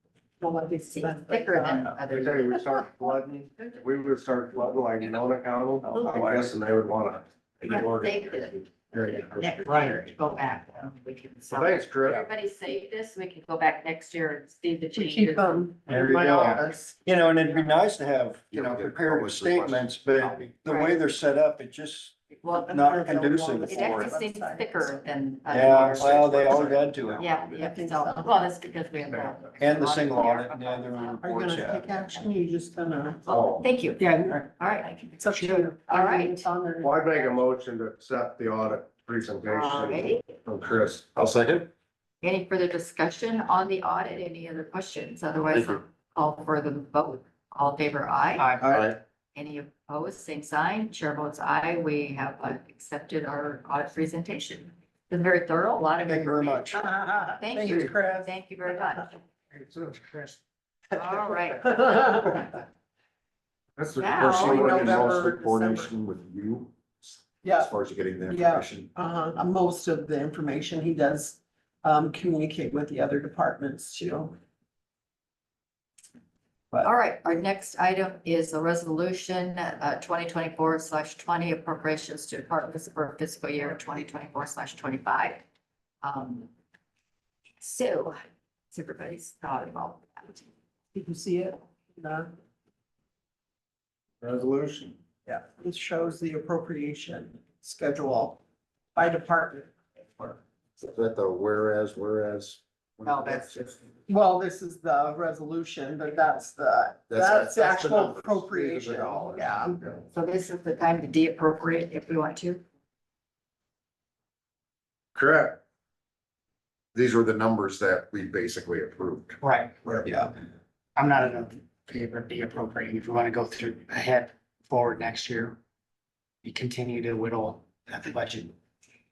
Well, I think It's that's- uh, thicker than They others. say we start flooding, we would start flooding like Nona County, Oh, I guess, and they would wanna. They could. Next year, to go back. um, We can. Well, Thanks, Chris. Everybody save this. We can go back next year and see the We changes. keep them. There you My go. office. You know, and it'd be nice to have, you know, Yeah, we did prepared publish requests. statements, but the way Right. they're set up, it just, Well, Not conducive it for actually seems thicker than. other yeah, years. well, they all got to it. Yeah, yeah, so, well, that's because we have. the- And the single audit and the other Are you reports, gonna yeah. take action? You just gonna? Well, Thank you. Yeah. All right. It's up to you. All right. It's on there. Well, I'd make a motion to accept the audit All presentation righty. from Chris. I'll second. Any further discussion on the audit? Any other questions? Otherwise, Thank you. I'll for the vote. All in favor aye. Aye. All right. Any opposed, same sign. Chair votes aye. We have uh, accepted our audit presentation. Been very thorough, a lot of. Thank you very much. uh, Thank you. Chris. Thank you very much. Chris. All right. That's the Now, first one, November, most December. coordination with you, as Yeah, far as getting the Yeah. information. uh, most of the information he does, um, communicate with the other departments too. All right, our next item is a resolution, uh, twenty twenty-four slash twenty appropriations to departments for fiscal year twenty twenty-four slash twenty-five. Um, so, it's everybody's thought about that. Did you see it? No. Resolution. Yeah, this shows the appropriation schedule by department. Is that the whereas, whereas? No, that's Well, this is the resolution, but that's the, That's- that's the that's the actual numbers. appropriation, These are the dollars. yeah. So this is the time to de-appropriate if we want to. Correct. These are the numbers that we basically approved. Right, Yeah. I'm not in a favor of de-appropriating. If we want to go through ahead, forward next year, we continue to whittle at the budget.